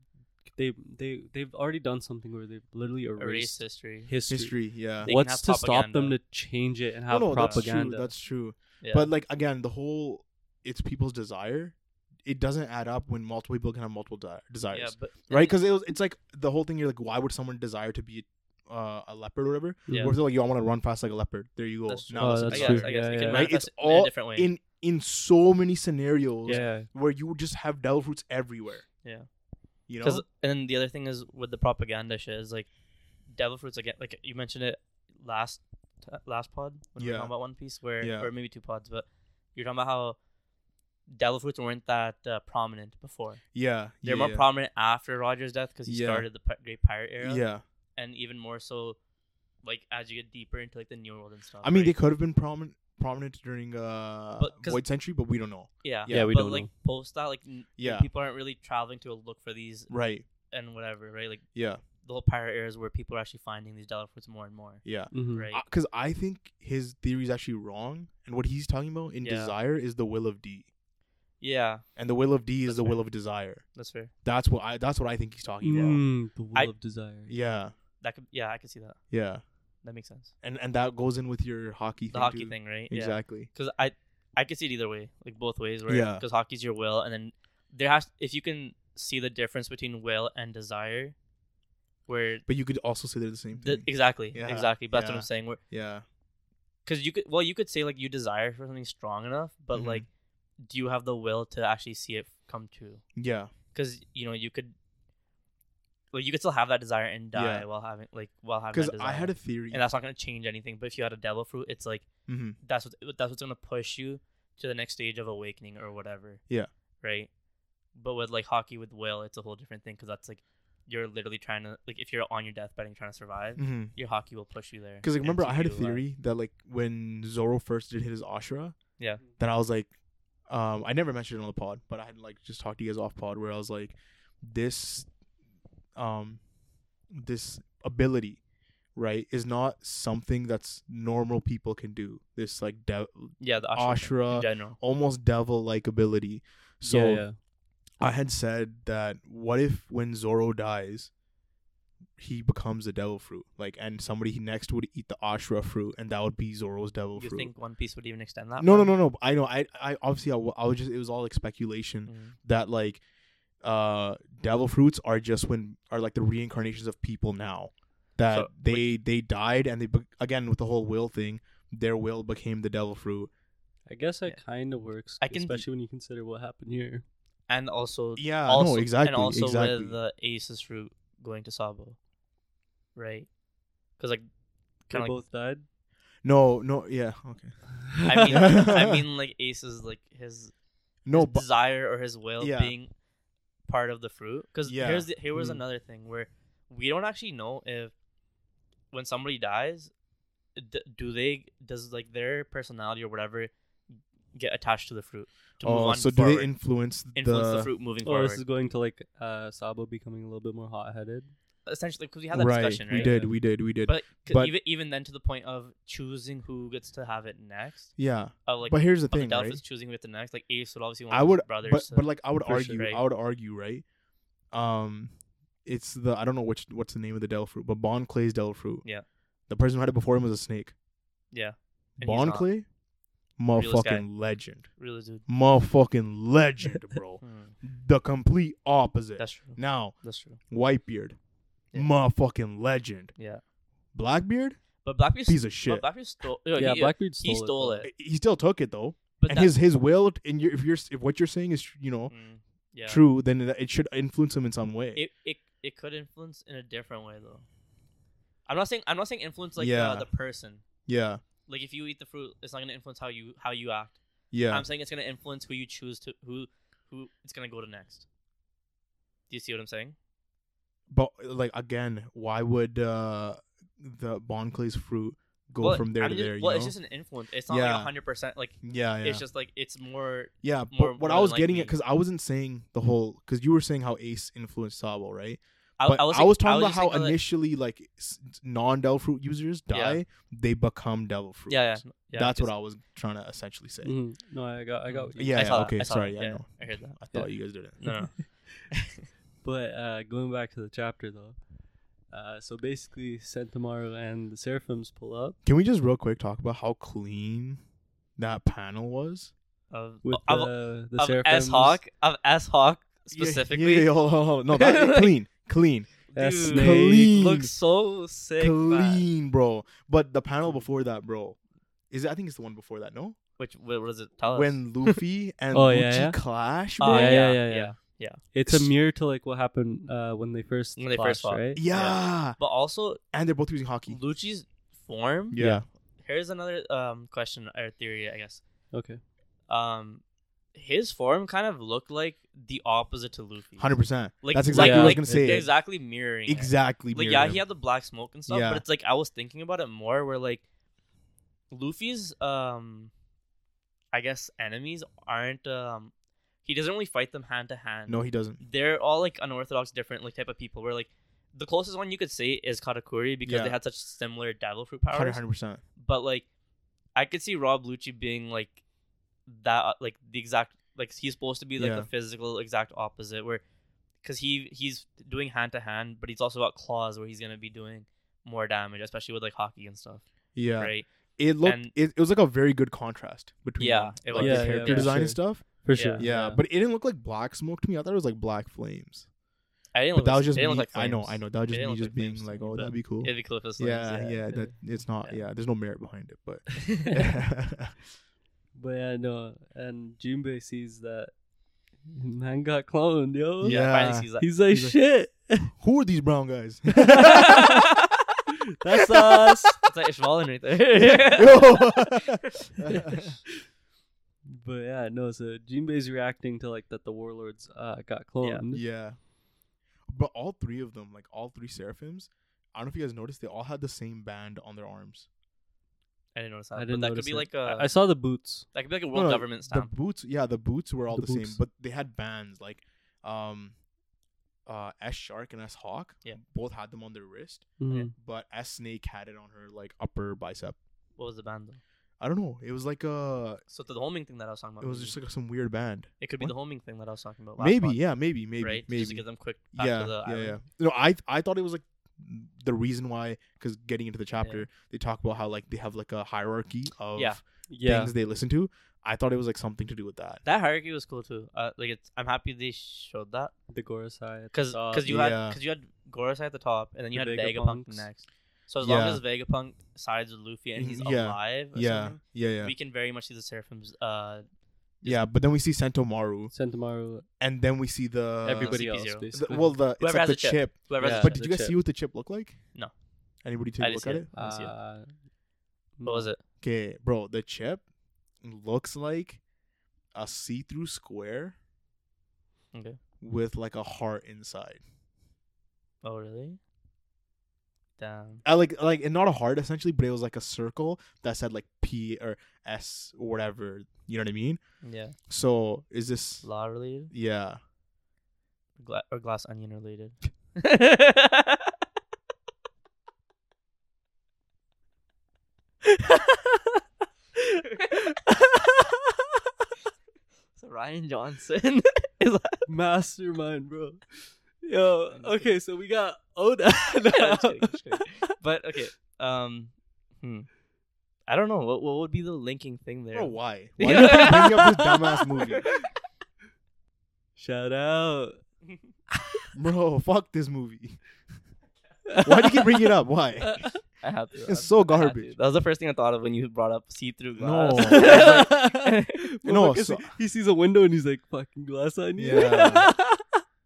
they they they've already done something where they've literally erase erased history. history. history. Yeah. They can What's to have stop them propaganda. to change it and No, have no, that's true. propaganda? That's true. Yeah. But like again, the whole it's people's desire. It doesn't add up when multiple people can have multiple di- desires, yeah, but right? Because it was, it's like the whole thing. You're like, why would someone desire to be uh, a leopard or whatever? Yeah. Or if they're like, yo, I want to run fast like a leopard. There you go. That's true. Now Oh, that's a I that's guess, true. desire. I guess Yeah, it yeah. can Right? It's manifest in all a different way. in in so many scenarios yeah. where you would just have devil fruits everywhere. Yeah. You Because know. and the other thing is with the propaganda shit is like devil fruits again. Like you mentioned it last t- last pod when we were Yeah. talking about One Piece, where Yeah. or maybe two pods, but you're talking about how devil fruits weren't that uh, prominent before. Yeah. They're yeah, more prominent after Roger's death because he Yeah. started the pi- Great Pirate era, Yeah. and even more so, like as you get deeper into like the New World and stuff. I mean, they Uh, right? could have been prominent prominent during uh But- 'cause- Void Century, but we don't know. yeah, Yeah, we but don't like know. post that, like n- Yeah. people aren't really traveling to look for these Right. and whatever, right? Like Yeah. the whole pirate era is where people are actually finding these devil fruits more and more, Yeah. Mhm. right? Because Hmm. I think his theory is actually wrong, and what he's talking about in Yeah. desire is the will of D, yeah, and the will of D is That's the fair. will of desire. that's fair. That's what I. That's what I think he's talking about. Mm, the will I- of desire. Yeah. That could, yeah, I could see that. Yeah. That makes sense. And and that goes in with your hockey. The thing hockey too. thing, right? Exactly. Because I, I could see it either way, like both ways. Where, Yeah. Because hockey's your will, and then there has if you can see the difference between will and desire, where But you could also say they're the same the, e thing. exactly, Hmm. Yeah, exactly. But that's what yeah. I'm saying. Where yeah. because you could, well, you could say like you desire for something strong enough, but Mhm. like, do you have the will to actually see it come true? Yeah. Because you know you could. Well, you could still have that desire and die Yeah. while having like while having. Because that I desire. had a theory. and that's not going to change anything. But if you had a devil fruit, it's like Mhm. that's what that's what's going to push you to the next stage of awakening or whatever. Yeah. Right. But with like hockey with will, it's a whole different thing because that's like you're literally trying to like if you're on your deathbed and you're trying to survive, Mhm. your hockey will push you there. Because like, remember, into I had a you, uh, theory that like when Zoro first did his Ashura, Yeah. that I was like, um, I never mentioned it on the pod, but I had like just talked to you guys off pod where I was like, this, um, this ability, right, is not something that's normal people can do. This like de- yeah, the ashra, thing Ashura, in general. almost devil like ability. So yeah, yeah. I had said that what if when Zoro dies, he becomes a devil fruit, like, and somebody he next would eat the Ashra fruit, and that would be Zoro's devil You fruit. think One Piece would even extend that? no, no, far? no, no. I know. I, I obviously, I, wa- I was just. It was all like speculation Mhm. that like, uh, devil fruits are just when are like the reincarnations of people now that So, they they died and they be- again with the whole will thing, their will became the devil fruit. I guess that Yeah. kind of works, I can- especially when you consider what happened here. And also, Yeah, also no, exactly, and also exactly. with uh, the Ace's fruit going to Sabo, right? Because like, They kind of like both died. no, no, yeah, okay, I mean, I mean, like Ace is like his, no, his but desire or his will Yeah. being part of the fruit. Because Yeah. Mm. here's the, here was Mhm. another thing where we don't actually know if when somebody dies, d- do they does like their personality or whatever get attached to the fruit to move oh, on so forward, do they influence influence the, fruit moving Or forward? this is going to like uh, Sabo becoming a little bit more hot headed. Essentially, because we had that discussion, right? We did, we did, we did. But, 'cause But- even even then to the point of choosing who gets to have it next. yeah, Of like but here's the of the thing, Delphi's right? choosing who gets the next. Like Ace would obviously want I would, his brothers but to- but like I would for sure, argue, right? I would argue, right? Um, it's the I don't know which what's the name of the devil fruit, but Bon Clay's devil fruit. Yeah. the person who had it before him was a snake. Yeah. And he's Bon not. Clay, Realest guy. motherfucking legend, Really, dude. motherfucking legend, bro. the complete opposite. That's true. now That's true. Whitebeard, Yeah. motherfucking legend. Yeah. Blackbeard, But Blackbeard. piece of shit. But Blackbeard stole. you know, yeah, he, uh, Blackbeard stole he it, stole though. it. He still took it though, But and that- his his will. And your, if you're if what you're saying is you know Mm, yeah. true, then it it should influence him in some way. It, it it could influence in a different way though. I'm not saying I'm not saying influence like Yeah. the, the person. yeah, Like if you eat the fruit, it's not gonna influence how you how you act. yeah. I'm saying it's gonna influence who you choose to who who it's gonna go to next. Do you see what I'm saying? but like again, why would uh the Bonclay's fruit go Well, from there I'm to just- there? You well, know? it's just an influence. It's not Yeah. like 100. percent Like yeah, yeah, it's just like it's more. yeah. But more- what more I was than getting at, likely- because I wasn't saying the whole, because you were saying how Ace influenced Sabo, right? I, but I was, I was think- talking was about just how thinking, like- initially like s- non devil fruit users die, they become devil fruit. yeah, yeah, yeah, Mm. that's what it's- I was trying to essentially say. Mhm. No, I got, I got. What you Yeah, I yeah, saw that, okay, I saw sorry, that, yeah, yeah, no. I heard that. I thought you guys did it. No, no. But uh, going back to the chapter though, uh, so basically, Sentamaro and the Seraphims pull up. Can we just real quick talk about how clean that panel was? of with Oh, of, the, the of Seraphims. S Hawk of S Hawk Yeah, specifically. Yeah, yeah, hold on, hold on. No, that, Like- clean, clean, S Dude, Snake. Clean. looks so sick. man. clean, bro. But the panel before that, bro, is I think it's the one before that. No, Which what does it tell us? when Luffy and Oh, Lucci yeah, yeah. clash, bro. Oh, Yeah, yeah, yeah, yeah, yeah, yeah, yeah. It's a mirror to like what happened uh, when they first When they flashed, first fought. right? yeah. But also and they're both using hockey. Lucci's form. Yeah, Here's another um question or theory, I guess. Okay. Um, his form kind of looked like the opposite to Luffy. hundred percent. Like That's exactly what I was like- gonna like, say. Exactly mirroring. it. Exactly. Like mirror yeah, him. he had the black smoke and stuff, Yeah. but it's like I was thinking about it more where like Luffy's um I guess enemies aren't um he doesn't really fight them hand to hand. no, he doesn't. They're all like unorthodox different like type of people where like the closest one you could say is Katakuri because Yeah. they had such similar devil fruit powers. Hundred percent. But like I could see Rob Lucci being like that uh, like the exact like he's supposed to be like Yeah. the physical exact opposite where because he he's doing hand to hand but he's also got claws where he's gonna be doing more damage especially with like hockey and stuff Yeah, right it looked. And- It, it was like a very good contrast between Yeah, them. it like was. the Yeah, yeah, character for design sure. and stuff. For sure. Yeah, but it didn't look like black smoke to me. I thought it was like black flames. I didn't But look that like- was just they me. didn't look like I know, flames. I know. That was They just me didn't look just like being flames to like, me, oh, but that'd be cool. it'd be cool if it was yeah, flames, yeah, yeah. That it's not. Yeah. Yeah, there's no merit behind it, but yeah. But yeah, no. And Jinbei sees that man got cloned, yo. Yeah. finally sees that. He's like, He's like- shit. who are these brown guys? That's us. it's like Ishvalan right there But yeah, no. So Jinbei's reacting to like that the warlords uh, got cloned. yeah, but all three of them, like all three seraphims, I don't know if you guys noticed, they all had the same band on their arms. I didn't notice that I but didn't that could notice be it. like I- a I saw the boots. that could be like a No, world no, government stamp The boots, yeah, the boots were all The the, same, boots. but they had bands. Like, um, uh, S Shark and S Hawk, Yeah. both had them on their wrist, Mm-hmm. Mhm. but S Snake had it on her like upper bicep. what was the band though I don't know. It was like a. so the homing thing that I was talking about It was maybe. just like some weird band. It could be What? the homing thing that I was talking about. Last Maybe, pod, yeah, maybe, maybe, right? maybe. Just to get them quick back yeah, to the yeah, island. yeah. No, I I thought it was like the reason why because getting into the chapter they talk about how like they have like a hierarchy of Yeah. Yeah. things they listen to. I thought it was like something to do with that. That hierarchy was cool too. Uh, like it's, I'm happy they showed that The Gorosei. at the because top. you Uh, yeah. had because you had Gorosei at the top, and then you The had Vegapunk Vegapunks. next. So as Yeah. long as Vegapunk sides with Luffy and he's Mhm, yeah, alive, or yeah, something, yeah, yeah, we can very much see the Seraphim's. Uh, yeah. But then we see Sentomaru, Sentomaru, and then we see the Uh, everybody else, CP0. The- The, basically. well, the it's Whoever like has the the chip. chip. whoever Yeah. has But the did you the guys see chip. what the chip looked like? No. Anybody take a I didn't look see at it. it? I didn't see it. uh, what was it? Okay, bro, the chip looks like a see-through square Okay. with like a heart inside. Oh really? Damn. I like like and not a heart essentially, but it was like a circle that said like P or S or whatever. You know what I mean? Yeah. So is this? Law related Yeah, Gla- or glass onion related? so Ryan Johnson. Mastermind, bro. Yo, okay, so we got Oda. now. No, just kidding, just kidding. but okay, um, hmm. I don't know what what would be the linking thing there. bro. Why? Oh, Why are you bringing up this dumbass movie, Shout out. bro? Fuck this movie. Why do you keep bringing it up? Why? I have to. I It's so I had to. garbage. That was the first thing I thought of when you brought up see-through No. glass. No, Motherfucker so- see- he sees a window and he's like, "Fucking glass on you." Yeah.